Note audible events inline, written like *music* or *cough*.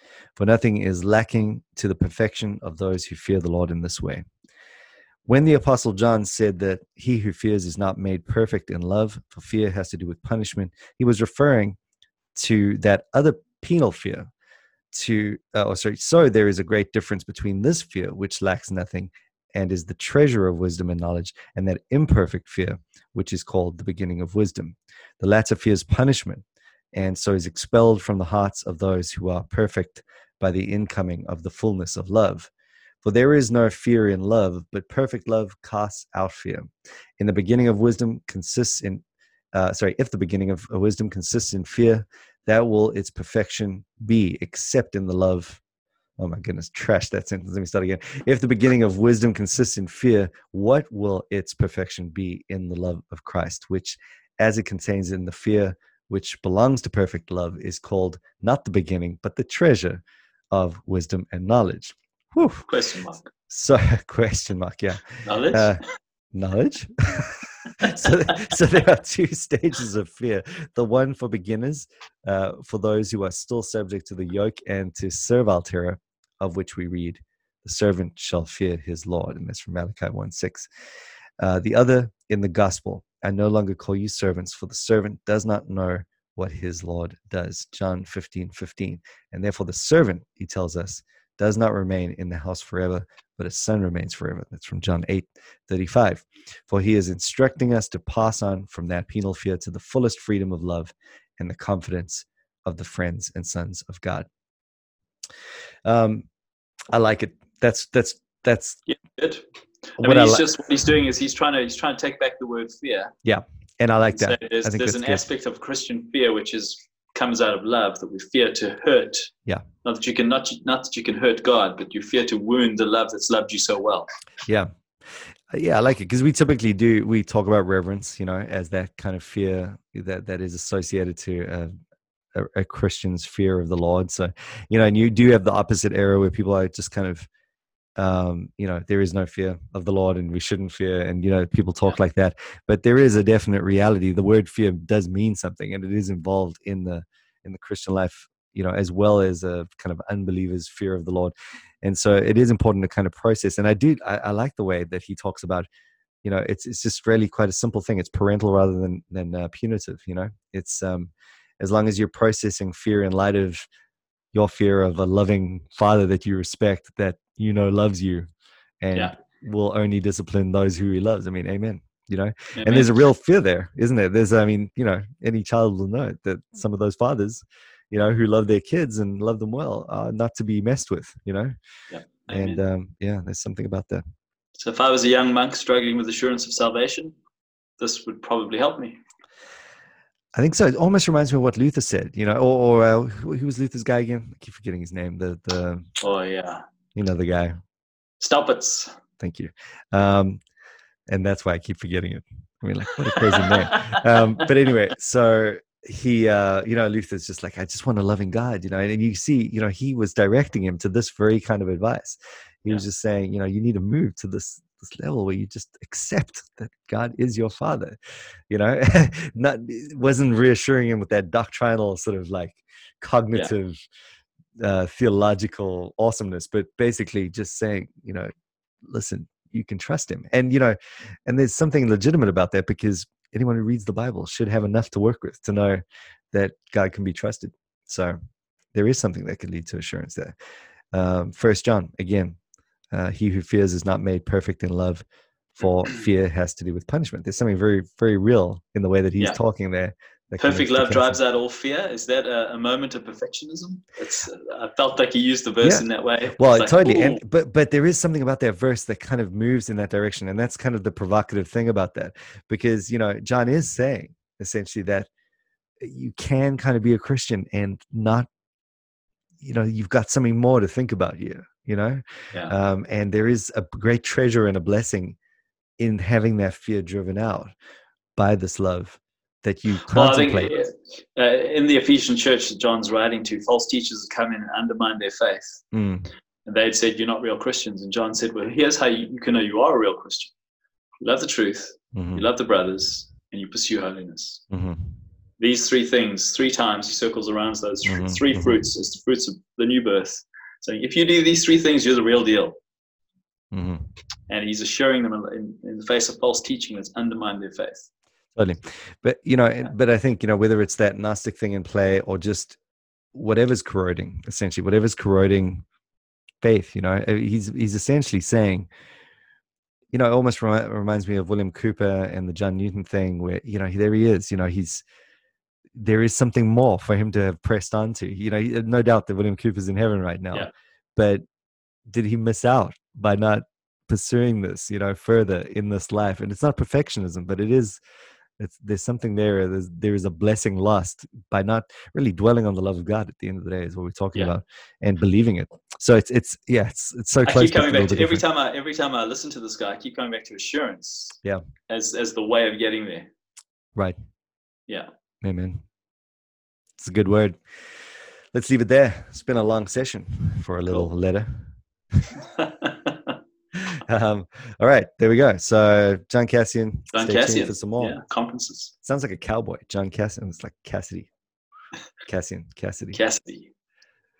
For nothing is lacking to the perfection of those who fear the Lord in this way. When the Apostle John said that he who fears is not made perfect in love, for fear has to do with punishment, he was referring to that other penal fear. To uh, oh, sorry, so there is a great difference between this fear, which lacks nothing, and is the treasure of wisdom and knowledge, and that imperfect fear, which is called the beginning of wisdom. The latter fears punishment, and so is expelled from the hearts of those who are perfect by the incoming of the fullness of love. For there is no fear in love, but perfect love casts out fear. In the beginning of wisdom consists in, uh, sorry, if the beginning of wisdom consists in fear, that will its perfection be, except in the love. Oh my goodness, trash that sentence. Let me start again. If the beginning of wisdom consists in fear, what will its perfection be in the love of Christ, which, as it contains in the fear which belongs to perfect love, is called not the beginning, but the treasure of wisdom and knowledge. Whew. Question mark. So *laughs* question mark, yeah. Knowledge. Uh, knowledge. *laughs* so, so there are two *laughs* stages of fear. The one for beginners, uh, for those who are still subject to the yoke and to servile terror, of which we read, "The servant shall fear his lord," and that's from Malachi one six. Uh, the other in the gospel, I no longer call you servants, for the servant does not know what his Lord does. John 15, 15. And therefore, the servant, he tells us, does not remain in the house forever, but his son remains forever. That's from John 8, 35. For he is instructing us to pass on from that penal fear to the fullest freedom of love and the confidence of the friends and sons of God. Um, I like it. That's that's that's yeah, good. I mean, he's just what he's doing is he's trying to he's trying to take back the word fear. Yeah, and I like that. So there's, there's an good. aspect of Christian fear which is comes out of love that we fear to hurt. Yeah. Not that you can not not that you can hurt God, but you fear to wound the love that's loved you so well. Yeah. Yeah, I like it because we typically do. We talk about reverence, you know, as that kind of fear that that is associated to uh, a, a, Christian's fear of the Lord. So, you know, and you do have the opposite error where people are just kind of um, you know, there is no fear of the Lord and we shouldn't fear. And, you know, people talk like that. But there is a definite reality. The word fear does mean something and it is involved in the in the Christian life, you know, as well as a kind of unbeliever's fear of the Lord. And so it is important to kind of process. And I do I, I like the way that he talks about, you know, it's it's just really quite a simple thing. It's parental rather than than uh, punitive, you know. It's um as long as you're processing fear in light of your fear of a loving father that you respect that you know loves you and yeah. will only discipline those who he loves. I mean, amen. You know, amen. and there's a real fear there, isn't there? There's, I mean, you know, any child will know that some of those fathers, you know, who love their kids and love them well, are not to be messed with. You know, yeah. and um, yeah, there's something about that. So if I was a young monk struggling with assurance of salvation, this would probably help me. I think so. It almost reminds me of what Luther said, you know, or, or uh, who was Luther's guy again? I keep forgetting his name. The the oh yeah, you know the guy. Staupitz. Thank you. Um, and that's why I keep forgetting it. I mean, like, what a crazy name. Um, but anyway, so he, uh, you know, Luther's just like, I just want a loving God, you know, and, and you see, you know, he was directing him to this very kind of advice. He yeah. was just saying, you know, you need to move to this this level where you just accept that God is your father. You know, *laughs* not wasn't reassuring him with that doctrinal sort of like cognitive yeah uh, theological awesomeness, but basically just saying, you know, listen, you can trust him. And, you know, and there's something legitimate about that because anyone who reads the Bible should have enough to work with to know that God can be trusted. So there is something that could lead to assurance there. Um, First John, again, uh, he who fears is not made perfect in love, for *clears throat* fear has to do with punishment. There's something very, very real in the way that he's yeah. talking there Perfect love drives out all fear. Is that a, a moment of perfectionism? It's, I felt like he used the verse yeah. in that way. Well, like, totally. And but but there is something about that verse that kind of moves in that direction, and that's kind of the provocative thing about that, because you know John is saying essentially that you can kind of be a Christian and not, you know, you've got something more to think about here. You know, yeah. um, and there is a great treasure and a blessing in having that fear driven out by this love that you contemplate? Well, uh, in the Ephesian church that John's writing to, false teachers have come in and undermine their faith. Mm. And they'd said, You're not real Christians. And John said, Well, here's how you, you can know you are a real Christian. You love the truth, mm-hmm. you love the brothers, and you pursue holiness. Mm-hmm. These three things, three times he circles around those mm-hmm. 3 mm-hmm. fruits as the fruits of the new birth. So if you do these three things, you're the real deal. Mm-hmm. And he's assuring them in, in the face of false teaching that's undermined their faith. Totally. But, you know, yeah. but I think, you know, whether it's that Gnostic thing in play or just whatever's corroding, essentially, whatever's corroding faith, you know, eh, he's, he's essentially saying, you know, it almost remi- reminds me of William Cowper and the John Newton thing where, you know, there he is, you know, he's, there is something more for him to have pressed onto. You know, no doubt that William Cowper's in heaven right now, yeah. but did he miss out by not pursuing this, you know, further in this life? And it's not perfectionism, but it is it's, there's something there. There's, there is a blessing lost by not really dwelling on the love of God at the end of the day is what we're talking yeah. about and believing it. So it's, it's, yeah, it's, it's so I close. keep coming back to every time I, every time I listen to this guy, I keep coming back to assurance. Yeah. As, as the way of getting there. Right. Yeah. Amen. It's a good word. Let's leave it there. It's been a long session for a little cool. letter. *laughs* um, all right, there we go. So John Cassian, John stay Cassian for some more yeah, conferences. Sounds like a cowboy. John Cassian. It's like Cassidy. *laughs* Cassian, Cassidy. Cassidy.